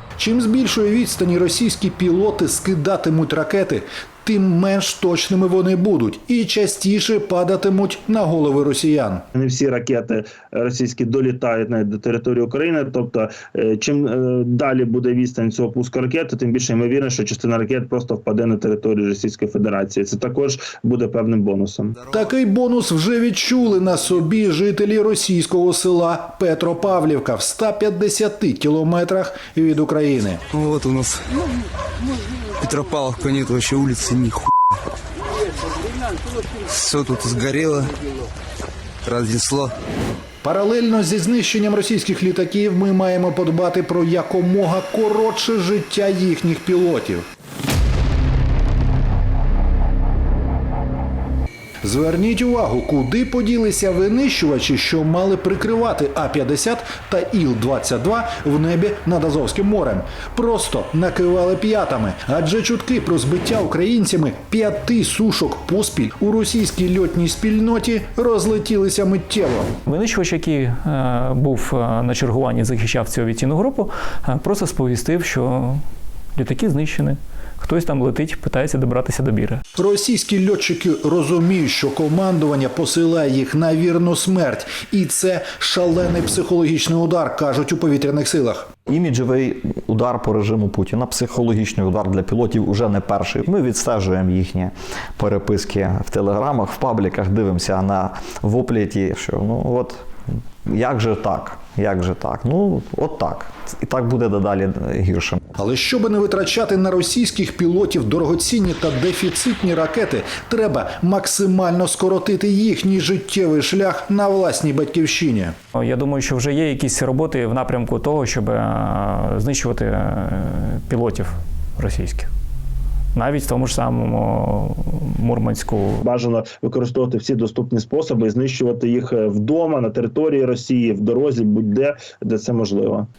Чим з більшої відстані російські пілоти скидатимуть ракети, тим менш точними вони будуть і частіше падатимуть на голови росіян. Не всі ракети російські долітають навіть до території України. Тобто, е, чим е, далі буде відстань цього пуску ракети, тим більше ймовірно, що частина ракет просто впаде на територію Російської Федерації. Це також буде певним бонусом. Такий бонус вже відчули на собі жителі російського села Петропавлівка в 150 кілометрах від України. Вот у нас Петропавловка нет вообще улицы нихуя. Все тут сгорело, разнесло. Паралельно зі знищенням російських літаків ми маємо подбати про якомога коротше життя їхніх пілотів. Зверніть увагу, куди поділися винищувачі, що мали прикривати А-50 та Іл-22 в небі над Азовським морем. Просто накивали п'ятами, адже чутки про збиття українцями п'яти сушок поспіль у російській льотній спільноті розлетілися миттєво. Винищувач, який е, був е, на чергуванні, захищав цю авіаційну групу, е, просто сповістив, що літаки знищені. Хтось там летить, питається добратися до біра. Російські льотчики розуміють, що командування посилає їх на вірну смерть, і це шалений психологічний удар, кажуть у повітряних силах. Іміджевий удар по режиму Путіна, психологічний удар для пілотів уже не перший. Ми відстежуємо їхні переписки в телеграмах, в пабліках, дивимося на воплі ті, що ну от як же так? Як же так? Ну, от так. І так буде дедалі гірше. Але щоби не витрачати на російських пілотів дорогоцінні та дефіцитні ракети, треба максимально скоротити їхній життєвий шлях на власній батьківщині. Я думаю, що вже є якісь роботи в напрямку того, щоб е, знищувати е, пілотів російських. Навіть в тому ж самому Мурманську. Бажано використовувати всі доступні способи і знищувати їх е, вдома на території Росії, в дорозі, будь-де, де це можливо.